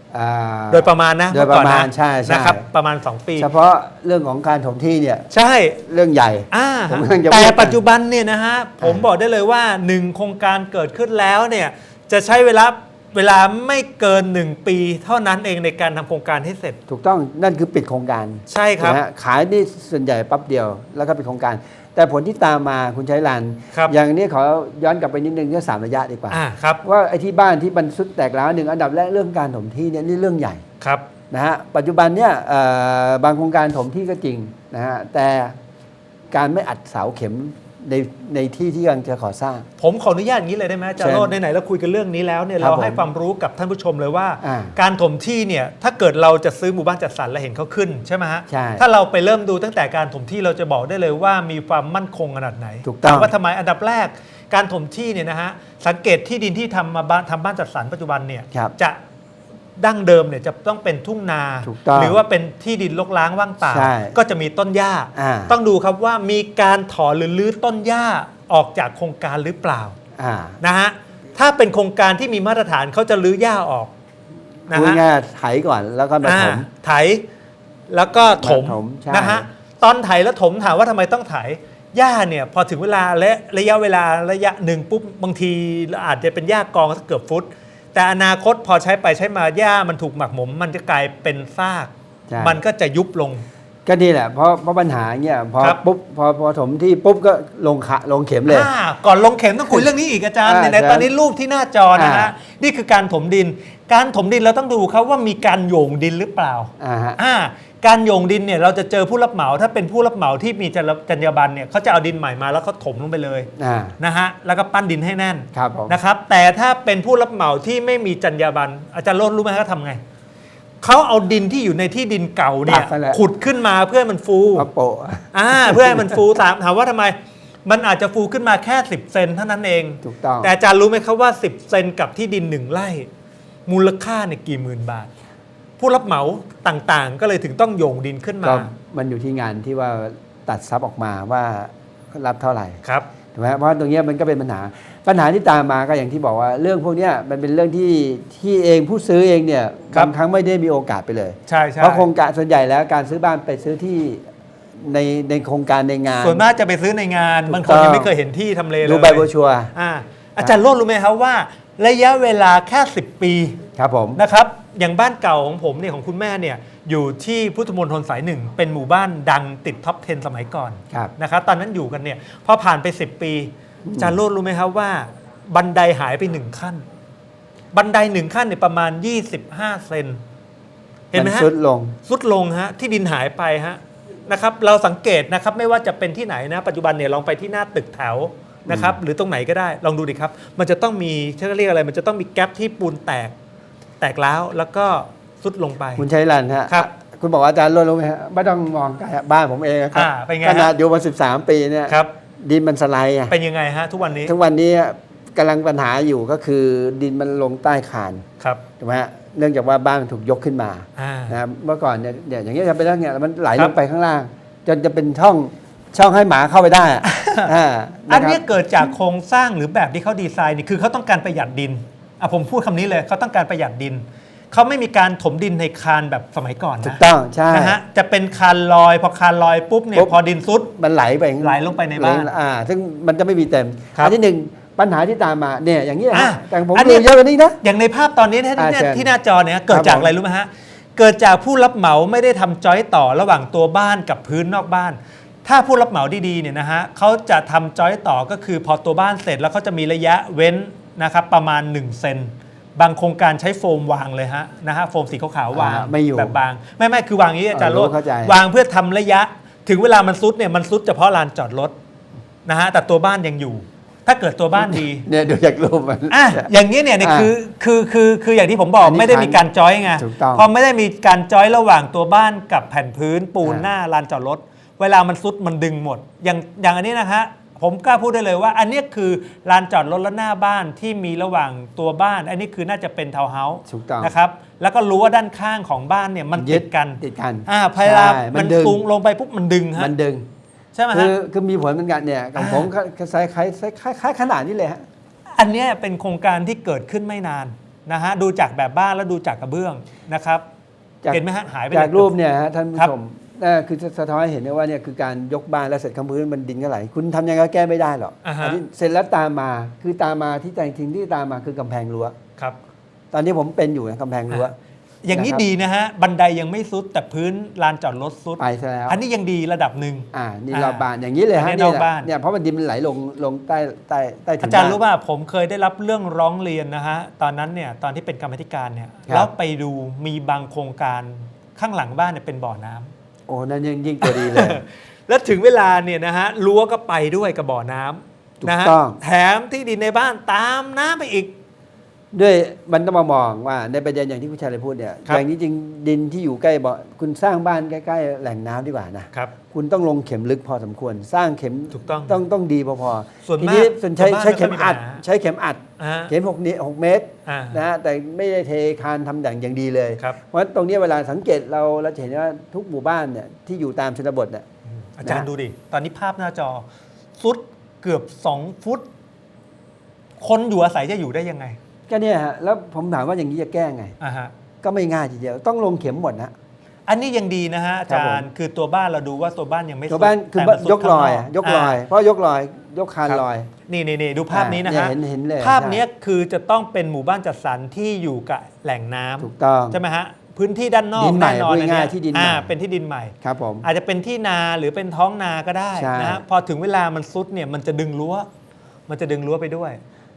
อ่า โดยประมาณนะโดยประมาณเอก่อนนใช่ใช่ นะครับประมาณ 2 ปี เฉพาะเรื่องของการถมที่เนี่ยใช่เรื่องใหญ่ อ่าผมกำลังจะแต่พูดปัจจุบันเนี่ยนะฮะผมอ่าบอกได้เลยว่าหนึ่งโครงการเกิดขึ้นแล้วเนี่ยจะใช้เวลาเวลาไม่เกิน 1 ปีเท่านั้นเองในการทำโครงการให้เสร็จ ถูกต้องนั่นคือปิดโครงการใช่ครับ นะฮะขายนี่ส่วนใหญ่ปั๊บเดียวแล้วก็ปิดโครงการ แต่ผลที่ตามมาคุณใช้รันครับอย่างนี้ขอย้อนกลับไปนิดนึงเรื่องสามระยะดีกว่าอ่าครับว่าไอ้ที่บ้านที่บรรทุดแตกร้าวหนึ่งอันดับแรกเรื่องการถมที่เนี่ยนี่เรื่องใหญ่ครับนะฮะปัจจุบันเนี่ยเอ่อบางโครงการถมที่ก็จริงนะฮะแต่การไม่อัดเสาเข็ม ในในที่ที่กำลังจะก่อสร้าง ผมขออนุญาตอย่างนี้เลยได้ไหมอาจารเชิย์ญโรดไหนๆเราคุยกันเรื่องนี้แล้วเนี่ยครับเราให้ผมความรู้กับท่านผู้ชมเลยว่า อ่าการถมที่เนี่ยถ้าเกิดเราจะซื้อหมู่บ้านจัดสรรแล้วเห็นเขาขึ้นใช่ไหมฮะใช่ถ้าเราไปเริ่มดูตั้งแต่การถมที่เราจะบอกได้เลยว่ามีความมั่นคงขนาดไหนถูกต้อง ถามว่าทำไมอันดับแรก การถมที่เนี่ยนะฮะสังเกตที่ดินที่ทำมาบ้านทำบ้านจัดสรรปัจจุบันเนี่ยครับ จะ ดั้งเดิมเนี่ยจะต้องเป็นทุ่งนา ถูกต้องหรือว่าเป็นที่ดินรกร้างว่างเปล่า ใช่ก็จะมีต้นหญ้า อ่า ต้องดูครับว่ามีการถอนหรือรื้อต้นหญ้าออกจากโครงการหรือเปล่าอ่านะฮะถ้าเป็นโครงการที่มีมาตรฐานเขาจะรื้อหญ้าออกนะพูดฮะ ง่ายๆไถก่อนแล้วก็มาถม อ่าไถแล้วก็ถมมาถมใช่ นะฮะตอนไถแล้วถมถามว่าทำไมต้องไถหญ้าเนี่ยพอถึงเวลาและระยะเวลาระยะหนึ่งปุ๊บบางทีอาจจะเป็นหญ้ากองเกือบฟุต แต่อนาคตพอใช้ไปใช้มาหญ้ามันถูกหมักหมม มันจะกลายเป็นซาก ใช่ มันก็จะยุบลง ก็นี่แหละเพราะเพราะปัญหาเนี่ยพอครับ ปุ๊บพอพอถมที่ปุ๊บก็ลงขะลงเข็มเลย อ่าก่อนลงเข็มต้องคุยเรื่องนี้อีกอาจารย์อ่าในใช่ตอนนี้รูปที่หน้าจอนะฮะอ่า นี่คือการถมดิน การถมดินเราต้องดูครับว่ามีการโยงดินหรือเปล่า อ่าฮะ อ่า การโยงดินเนี่ยเราจะเจอผู้รับเหมาถ้าเป็นผู้รับเหมาที่มีจรรจรรยาบรรณเนี่ยเขาจะเอาดินใหม่มาแล้วเขาถมลงไปเลยอ่านะฮะแล้วก็ปั้นดินให้แน่นครับผมนะครับแต่ถ้าเป็นผู้รับเหมาที่ไม่มีจรรยาบรรณอาจารย์โรดรู้ไหมเขาทำไงเขาเอาดินที่อยู่ในที่ดินเก่าเนี่ยตักไปเลย ขุดขึ้นมาเพื่อให้มันฟู มาโปะ อ่าเพื่อให้มันฟูถามถามว่าทำไม มันอาจจะฟูขึ้นมาแค่ 10 เซนเท่านั้นเองถูกต้อง แต่อาจารย์รู้ไหมครับว่า 10 เซนกับที่ดินหนึ่งไร่ มูลค่าเนี่ยกี่หมื่นบาท ผู้รับเหมาต่างๆ ก็เลยถึงต้องโยงดินขึ้นมาก็มันอยู่ที่งานที่ว่าตัดซับออกมาว่ารับเท่าไหร่ครับถูกไหมเพราะตรงเนี้ยมันก็เป็นปัญหา ปัญหาที่ตามมาก็อย่างที่บอกว่าเรื่องพวกเนี้ยมันเป็นเรื่องที่ที่เองผู้ซื้อเองเนี่ยครับบางครั้งไม่ได้มีโอกาสไปเลยใช่ใช่เพราะโครงการส่วนใหญ่แล้วการซื้อบ้านไปซื้อที่ในในโครงการในงาน ส่วนมากจะไปซื้อในงานถูกบางคนยังต้องไม่เคยเห็นที่ทำเลเลยดูใบโบรชัวร์อ่าอาจารย์โรดรู้ไหมครับว่า ระยะเวลาแค่ 10 ปีครับผม นะครับอย่างบ้านเก่าของผมเนี่ยของคุณแม่เนี่ยอยู่ที่พุทธมณฑลสายหนึ่งเป็นหมู่บ้านดังติดท็อป 10 สมัยก่อนครับนะครับตอนนั้นอยู่กันเนี่ยพอผ่านไป 10 ปีอาจารย์โรดรู้ไหมครับว่า บันไดหายไปหนึ่งขั้น บันไดหนึ่งขั้นเนี่ยประมาณ 25 เซนเห็นไหมมันฮะสุดลง สุดลงฮะที่ดินหายไปฮะนะครับเราสังเกตนะครับไม่ว่าจะเป็นที่ไหนนะ ปัจจุบันเนี่ยลองไปที่หน้าตึกแถว นะครับหรือตรงไหนก็ได้ลองดูดิครับ มันจะต้องมีเขาเรียกอะไร มันจะต้องมีแกลบที่ปูนแตกแตกแล้วแล้วก็สุดลงไป คุณชัยรันฮะครับคุณบอกว่าอาจารย์รถรู้ไหมฮะไม่ต้องมองไกลฮะบ้านผมเองนะครับอ่าเป็นไงฮะขนาดอยู่มา13ปีเนี่ยครับดินมันสไลด์อะเป็นยังไงฮะทุกวันนี้ทุกวันนี้กำลังปัญหาอยู่ก็คือดินมันลงใต้คานครับถูกไหมฮะเนื่องจากว่าบ้านมันถูกยกขึ้นมาอ่านะครับเมื่อก่อนเนี่ยเนี่ยอย่างเงี้ยจะเป็นเรื่องเงี้ยมันไหลครัลบงไปข้างล่าง จนจะเป็นช่องช่องให้หมาเข้าไปได้ อะอ่าอันนะคเนี้รัยบเกิดจากโครงสร้างหรือแบบที่เขาดีไซน์นี่คือเขาต้องการประหยัดดินอะผมพูดคำนี้เลยเขาต้องการประหยัดดิน เขาไม่มีการถมดินในคานแบบสมัยก่อนถูกนะต้องใช่ นะฮะจะเป็นคานลอย พอคานลอยปุ๊บเนี่ปุ๊ยบพอดินซุด มันไหลไปไหลลงไปในบ้านอ่า ซึ่งมันจะไม่มีเต็ม ครับ อันที่หนึ่งปัญหาที่ตามมาเนี่ยอย่างนี้ยอะฮะแต่ผมอันนี้ดูเยอะกว่านี้นะ อย่างในภาพตอนนี้ที่อ่าที่เชิญที่หน้าจอเนี่ยเกิดจากผมอะไรรู้ไหมฮะ เกิดจากผู้รับเหมาไม่ได้ทำจอยต่อระหว่างตัวบ้านกับพื้นนอกบ้าน ถ้าผู้รับเหมาดีๆเนี่ยนะฮะเขาจะทำจอยต่อก็คือพอตัวบ้านเสร็จแล้วเขาจะมีระยะเว้นนะครับประมาณ 1 เซนบางโครงการใช้โฟมวางเลยฮะนะฮะโฟมสีขาวๆวางอ่าไม่อยู่แบบบาง ไม่ไม่คือวางอย่างนี้อาจารย์เออโลรู้ดเข้าใจ วางเพื่อทำระยะ ถึงเวลามันซุดเนี่ยมันซุดเฉพาะลานจอดรถนะฮะแต่ตัวบ้านยังอยู่ ถ้าเกิดตัวบ้านดี เนี่ยดูจากรูปมัน อะอย่างนี้เนี่ยเนี่ยอะคือคือคือคืออย่างที่ผมบอกอันนี้ไม่ได้มีการจอยไงถูกต้องพอไม่ได้มีการจอยระหว่างตัวบ้านกับแผ่นพื้นปูนอ่าหน้าลานจอดรถ เวลามันซุดมันดึงหมด อย่างอย่างอันนี้นะฮะผมกล้าพูดได้เลยว่า อันเนี้ยคือลานจอดรถและหน้าบ้านที่มีระหว่างตัวบ้าน อันนี้คือน่าจะเป็นทาวน์เฮาส์ถูกต้องนะครับแล้วก็รู้ว่าด้านข้างของบ้านเนี่ยมันยึติดดกันติดกันอ่าพอเวลาใช่มัมันนดึงสูงลงไปปุ๊บมันดึงฮะมันดึงใช่ไหมคืฮะอคือมีผลเหมือนกันเนี่ยของอ่าผมคล้ายคล้ายคล้ายคล้ายคล้ายขนาดนี้เลยฮะอันเนี้ยเป็นโครงการที่เกิดขึ้นไม่นานนะฮะดูจากแบบบ้านแล้วดูจากกระเบื้องนะครับจากเห็นไหมฮะหายไปจากเลยรูปเนี่ยฮะท่านผู้ครับชม นั่นคือสะท้อนให้เห็นได้ว่าเนี่ยคือการยกบ้านแล้วเสร็จคำพื้นมันดินก็ไหล คุณทำยังไงก็แก้ไม่ได้หรอกอ่าฮะอันนี้เสร็จแล้วตามมาคือตามมาที่แต่จริงที่ตามมาคือกำแพงรั้วครับ ตอนนี้ผมเป็นอยู่นะกำแพงรั้ว อย่างนี้นะครับ ดีนะฮะ บันไดยังไม่ซุดแต่พื้นลานจอดรถซุด ไปซะแล้ว อันนี้ยังดีระดับหนึ่ง อ่านี่อ่าเราบานอย่างนี้เลยอัฮะนนี้นี่นอกแหละบ้าน เนี่ยเพราะมันดินมันไหลลงลงใต้ใต้ใต้ถุนอาจารย์บ้น รู้ป่ะผมเคยได้รับเรื่องร้องเรียนนะฮะ ตอนนั้นเนี่ยตอนที่เป็นกรรมาธิการเนี่ยครับ แล้วไปดูมีบางโครงการข้างหลังบ้านเนี่ยเป็นบ่อน้ำ โอ้นั่นยิ่งยิ่งตัวดีเลย แล้วถึงเวลาเนี่ยนะฮะรั้วก็ไปด้วยกับบ่อน้ถูกำนะฮะต้อง แถมที่ดินในบ้านตามน้ำไปอีก ด้วยมันต้องมามองว่าในประเด็นอย่างที่คุณชายเลยพูดเนี่ยครับอย่างนี้จริงดินที่อยู่ใกล้บ่อคุณสร้างบ้านใกล้ๆแหล่งน้ำดีกว่านะครับคุณต้องลงเข็มลึกพอสมควร สร้างเข็มถูกต้องต้องต้องดีพอส่วนๆทีมากนี้ส่วนใช้ชาวบ้านใช้เข็มไม่ค่อยมีอัดปัญหาใช้เข็มอัด อ่าเข็มหกนิ้วหกเมตรอ่านะฮะแต่ไม่ได้เทคานทำอย่างอย่างดีเลย ครับ เพราะฉะนั้นตรงนี้เวลาสังเกตเราเราจะเห็นว่าทุกหมู่บ้านเนี่ยที่อยู่ตามชนบทเนี่ย อาจารย์นะ ดูดิ ตอนนี้ภาพหน้าจอฟุตเกือบ 2 ฟุต คนอยู่อาศัยจะอยู่ได้ยังไง ก็เนี่ยฮะแล้วผมถามว่าอย่างนี้จะแก้ไง อ่าฮะ ก็ไม่ง่ายทีเดียวต้องลงเข็มหมดนะ อันนี้ยังดีนะฮะอาจารครับย์คือตัวบ้านเราดูว่าตัวบ้านยังไม่ตัวบ้านสุดคือแต่มันสุดยกลอยข้างนอะยกลอย เพราะยกลอย ยกคานครับลอย นี่นี่นี่ดูภาพนี้นะอ่าฮะเนี่ยเห็นเห็นเลยภาพใช่เนี้ยคือจะต้องเป็นหมู่บ้านจัดสรรที่อยู่กับแหล่งน้ำถูกต้องใช่ไหมฮะพื้นที่ด้านนอกดินใหม่แน่นอนพูดอันง่าเนี้ยๆที่ดินใหม่ อ่าเป็นที่ดินใหม่ ครับผม อาจจะเป็นที่นาหรือเป็นท้องนาก็ได้ใช่ นะฮะพอถึงเวลามันซุดเนี่ยมันจะดึงรั้ว มันจะดึงรั้วไปด้วย